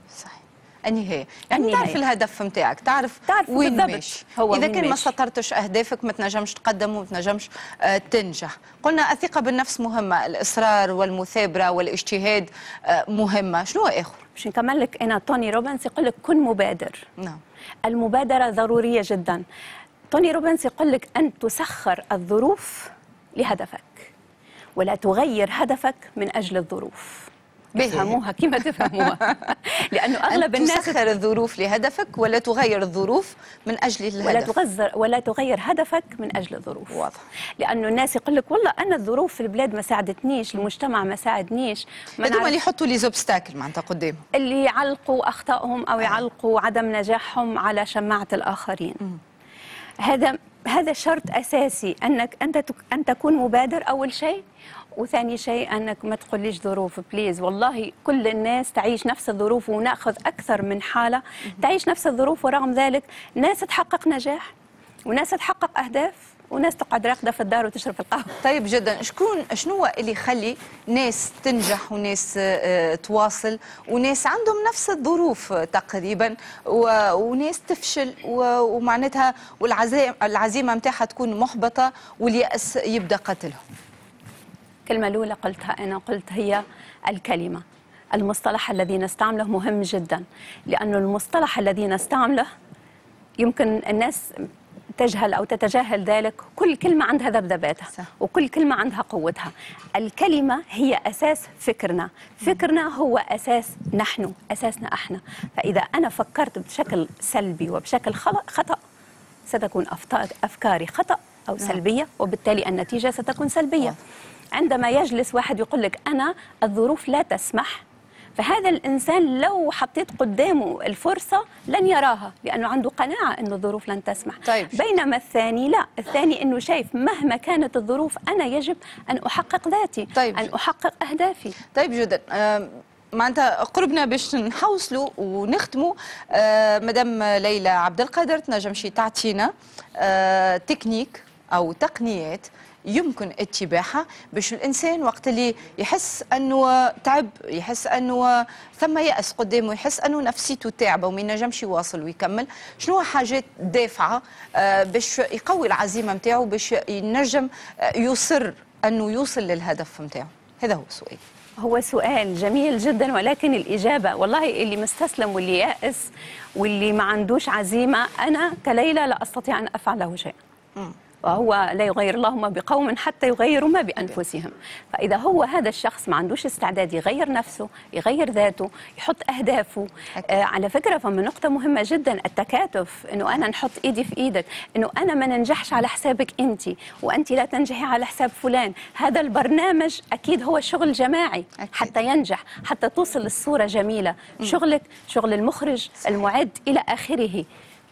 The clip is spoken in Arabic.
صحيح. النهاية. يعني النهاية. تعرف الهدف نتاعك تعرف تعرف وين ماشي هو إذا كان ما. سطرتش أهدافك ما تنجمش تقدم وما تنجمش آه، تنجح. قلنا الثقة بالنفس مهمة الإصرار والمثابرة والاجتهاد آه، مهمة. شنو آخر؟ باش نكمل لك أنا توني روبنز يقول لك كن مبادر. نعم. المبادرة ضرورية جدا. توني روبنز يقول لك أن تسخر الظروف لهدفك. ولا تغير هدفك من أجل الظروف. باهي. تفهموها كما تفهموها. لأنه أغلب الناس تسخر الظروف لهدفك ولا تغير الظروف من أجل ولا الهدف تغير ولا تغير هدفك من أجل الظروف. واضح. لأنه الناس يقول لك والله أنا الظروف في البلاد ما ساعدتنيش المجتمع ما ساعدنيش ما هذوما اللي يحطوا لي زوبستاكل معناتها قدامهم. اللي يعلقوا أخطائهم أو يعلقوا عدم نجاحهم على شماعة الآخرين. هذا هذا شرط أساسي أنك أنت أن تكون مبادر أول شيء. وثاني شيء أنك ما تقوليش ظروف. بليز والله كل الناس تعيش نفس الظروف ونأخذ أكثر من حالة. تعيش نفس الظروف ورغم ذلك ناس تحقق نجاح وناس تحقق أهداف وناس تقعد راقدة في الدار وتشرب القهوة. طيب جدا شكون شنو هو اللي يخلي ناس تنجح وناس آه، تواصل وناس عندهم نفس الظروف آه، تقريبا وناس تفشل ومعناتها والعزيمه العزيمة نتاعها تكون محبطة واليأس يبدأ قتلهم؟ الكلمة الأولى قلتها أنا قلت هي الكلمة. المصطلح الذي نستعمله مهم جدا لأنه المصطلح الذي نستعمله يمكن الناس تجهل أو تتجاهل ذلك كل كلمة عندها ذبذباتها. وكل كلمة عندها قوتها. الكلمة هي أساس فكرنا. فكرنا هو أساس نحن أساسنا إحنا. فإذا أنا فكرت بشكل سلبي وبشكل خطأ ستكون أفكاري خطأ أو سلبية وبالتالي النتيجة ستكون سلبية. عندما يجلس واحد يقول لك أنا الظروف لا تسمح فهذا الإنسان لو حطيت قدامه الفرصة لن يراها لأنه عنده قناعة أن الظروف لن تسمح طيب. بينما الثاني لا الثاني أنه شايف مهما كانت الظروف أنا يجب أن أحقق ذاتي طيب. أن أحقق أهدافي طيب جدا معناتها قربنا باش نحوصلوا ونختموا آه، مدام ليلى عبد القادر تنجم شي تعطينا آه، تكنيك أو تقنيات يمكن اتباعها باش الإنسان وقت اللي يحس أنه تعب يحس أنه ثم يأس قدامه يحس أنه نفسيته تعبة وما ينجمش يواصل ويكمل شنو حاجات دافعة آه، باش يقوي العزيمة نتاعو باش ينجم آه، يصر أنه يوصل للهدف نتاعو هذا هو السؤال. هو سؤال جميل جدا ولكن الإجابة والله اللي مستسلم واللي يائس واللي ما عندوش عزيمة أنا كليلى لا أستطيع أن أفعل له شيء وهو لا يغير الله ما بقوم حتى يغيروا ما بأنفسهم. فإذا هو هذا الشخص ما عندوش استعداد يغير نفسه يغير ذاته يحط أهدافه آه على فكرة فما نقطة مهمة جدا التكاتف أنه أنا نحط إيدي في إيدك أنه أنا ما ننجحش على حسابك أنت وأنت لا تنجحي على حساب فلان. هذا البرنامج أكيد هو شغل جماعي أكيد. حتى ينجح حتى توصل الصورة جميلة. شغلك شغل المخرج المعد إلى آخره. آه،